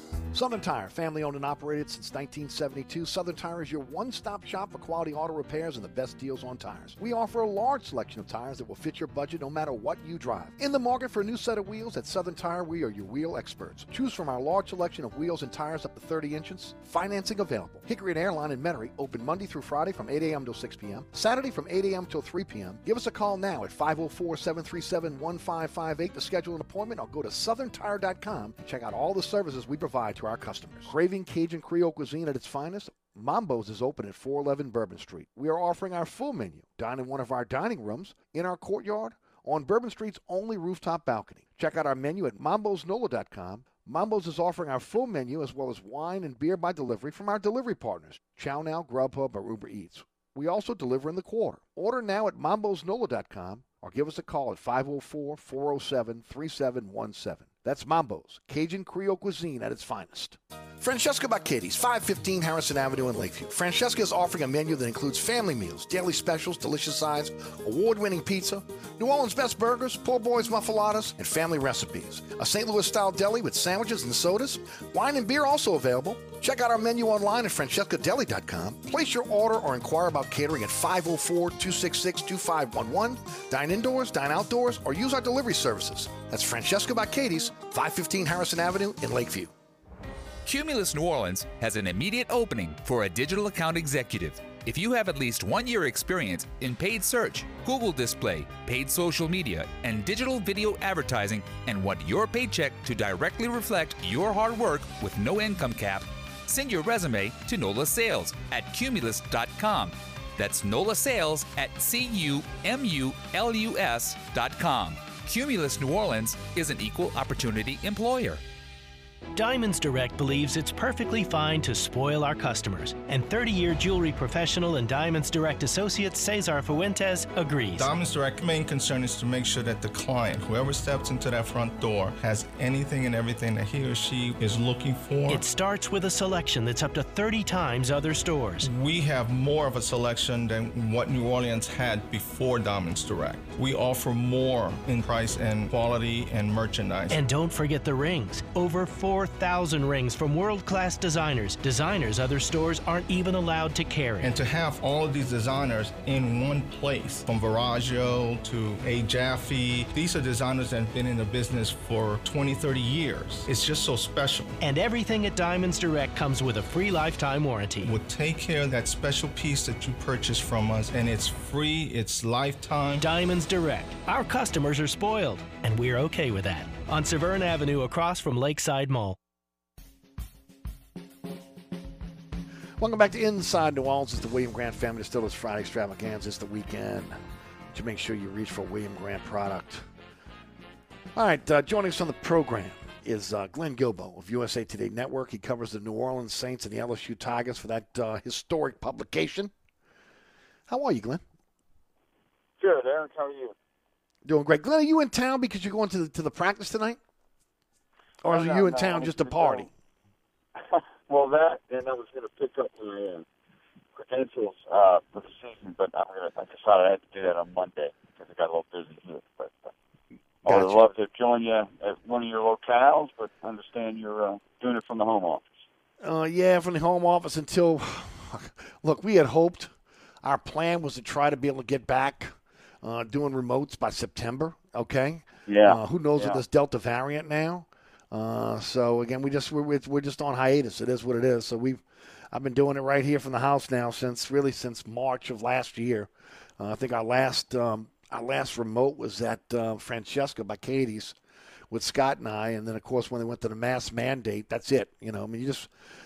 Southern Tire, family owned and operated since 1972. Southern Tire is your one stop shop for quality auto repairs and the best deals on tires. We offer a large selection of tires that will fit your budget no matter what you drive. In the market for a new set of wheels at Southern Tire, we are your wheel experts. Choose from our large selection of wheels and tires up to 30 inches. Financing available. Hickory and Airline in Metairie, open Monday through Friday from 8 a.m. till 6 p.m. Saturday from 8 a.m. till 3 p.m. Give us a call now at 504 737 1558 to schedule an appointment or go to southerntire.com to check out all the services we provide to our customers. Craving Cajun Creole cuisine at its finest? Mambo's is open at 411 Bourbon Street. We are offering our full menu. Dine in one of our dining rooms, in our courtyard, on Bourbon Street's only rooftop balcony. Check out our menu at mambosnola.com. Mambo's is offering our full menu as well as wine and beer by delivery from our delivery partners, ChowNow, Grubhub, or Uber Eats. We also deliver in the quarter. Order now at mambosnola.com or give us a call at 504 407 3717. That's Mambo's, Cajun Creole cuisine at its finest. Francesca by Katie's, 515 Harrison Avenue in Lakeview. Francesca is offering a menu that includes family meals, daily specials, delicious sides, award winning pizza, New Orleans best burgers, poor boys muffaladas, and family recipes. A St. Louis style deli with sandwiches and sodas. Wine and beer also available. Check out our menu online at francescadeli.com. Place your order or inquire about catering at 504 266 2511. Dine indoors, dine outdoors, or use our delivery services. That's Francesca by Katie's, 515 Harrison Avenue in Lakeview. Cumulus New Orleans has an immediate opening for a digital account executive. If you have at least one year experience in paid search, Google display, paid social media, and digital video advertising, and want your paycheck to directly reflect your hard work with no income cap, send your resume to NOLA Sales at cumulus.com. That's NOLA Sales at C-U-M-U-L-U-S.com. Cumulus New Orleans is an equal opportunity employer. Diamonds Direct believes it's perfectly fine to spoil our customers, and 30 year jewelry professional and Diamonds Direct associate Cesar Fuentes agrees. Diamonds Direct main concern is to make sure that the client, whoever steps into that front door, has anything and everything that he or she is looking for. It starts with a selection that's up to 30 times other stores. We have more of a selection than what New Orleans had before Diamonds Direct. We offer more in price and quality and merchandise. And don't forget the rings. Over 4,000 rings from world class designers. Designers other stores aren't even allowed to carry. And to have all of these designers in one place, from Verragio to A. Jaffe, these are designers that have been in the business for 20, 30 years. It's just so special. And everything at Diamonds Direct comes with a free lifetime warranty. We'll take care of that special piece that you purchased from us, and it's free, it's lifetime. Diamonds Direct. Our customers are spoiled, and we're okay with that. On Severn Avenue across from Lakeside Mall. Welcome back to Inside New Orleans. It's the William Grant Family Distillers Friday Extravaganza. It's the weekend. To make sure you reach for William Grant product. All right, uh, joining us on the program is uh, Glenn Guilbeau of USA Today Network. He covers the New Orleans Saints and the LSU Tigers for that uh, historic publication. How are you, Glenn? Good, Eric. How are you? Doing great. Glenn, are you in town because you're going to the, to the practice tonight? Or No, are no, you in no, town just to party? Well, that, and I was going to pick up my uh, credentials uh, for the season, but I'm gonna, I decided I had to do that on Monday because I got a little busy here. But uh, I would love to join you at one of your locales, but I understand you're uh, doing it from the home office. Uh, yeah, from the home office until. Look, we had hoped. Our plan was to try to be able to get back uh, doing remotes by September. Okay. Yeah. Uh, who knows Yeah. with this Delta variant now? Uh, so again, we just we're, we're just on hiatus. It is what it is. So we've I've been doing it right here from the house now since really since March of last year. Uh, I think our last um, our last remote was at uh, Francesca by Katie's with Scott and I, and then of course when they went to the mass mandate, that's it. You know, I mean, you just